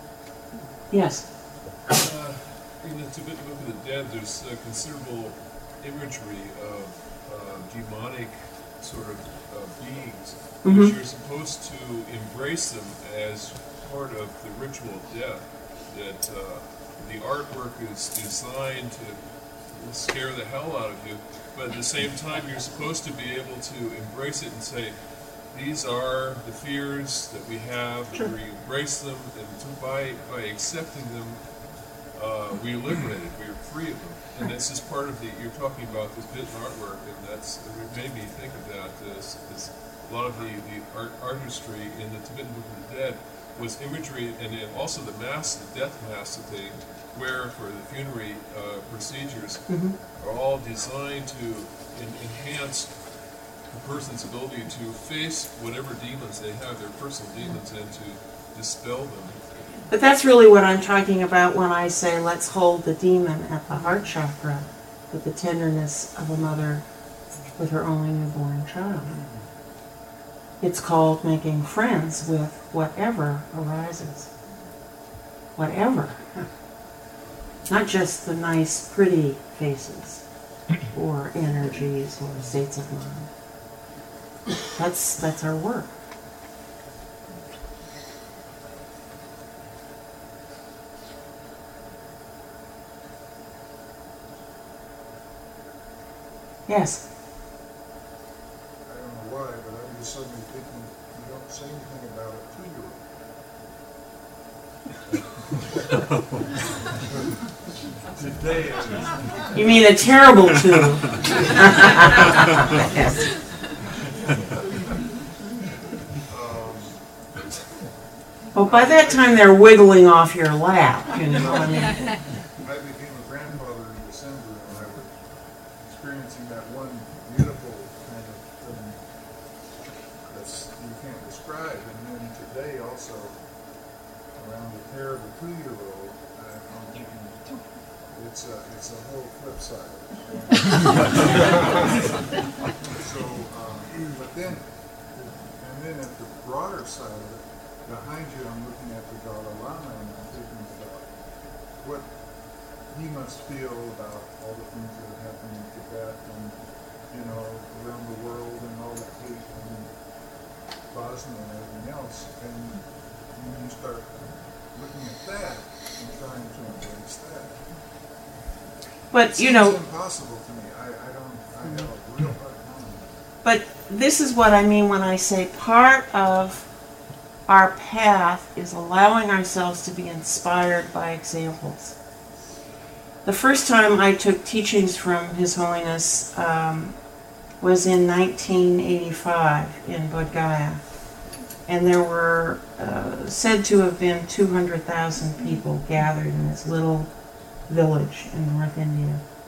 Yes. Tibetan Book of the Dead, there's uh, considerable imagery of uh, demonic sort of uh, beings, Mhm. which you're supposed to embrace them as part of the ritual of death. That uh, the artwork is designed to scare the hell out of you, but at the same time, you're supposed to be able to embrace it and say, these are the fears that we have, Sure. and we embrace them, and to, by, by accepting them, uh, we're liberated, we're free of them. And this is part of the, you're talking about this bit artwork, and that's, it made me think of that, as, as a lot of the, the art, artistry in the Tibetan Book of the Dead was imagery, and then also the mask, the death mask that they wear for the funerary uh, procedures Mhm. are all designed to en- enhance the person's ability to face whatever demons they have, their personal demons, and to dispel them. But that's really what I'm talking about when I say let's hold the demon at the heart chakra with the tenderness of a mother with her only newborn child. It's called making friends with whatever arises. Whatever. Not just the nice, pretty faces or energies or states of mind. That's that's our work. Yes. I don't know why, but I'm just suddenly thinking, you don't say anything about a two-year-old. Today, You mean a terrible two. Um, Well, by that time they're wiggling off your lap, you know. I mean, I became a grandfather in December, and I was experiencing that one beautiful kind of thing that's, you can't describe. And then today also, around the terrible two-year-old, I- I'm thinking, it's a, it's a whole flip side. So, um, but then, and then at the broader side of it, behind you, I'm looking at the Dalai Lama and I'm thinking about what he must feel about all the things that have happened in Tibet and, you know, around the world and all the hate and Bosnia and everything else. And when you start looking at that and trying to embrace that, but you know, impossible to me. I, I don't, I have a real hard time. but this is what I mean when I say part of our path is allowing ourselves to be inspired by examples. The first time I took teachings from His Holiness um, was in 1985 in Bodh Gaya. And there were uh, said to have been 200,000 people gathered in this little village in North India.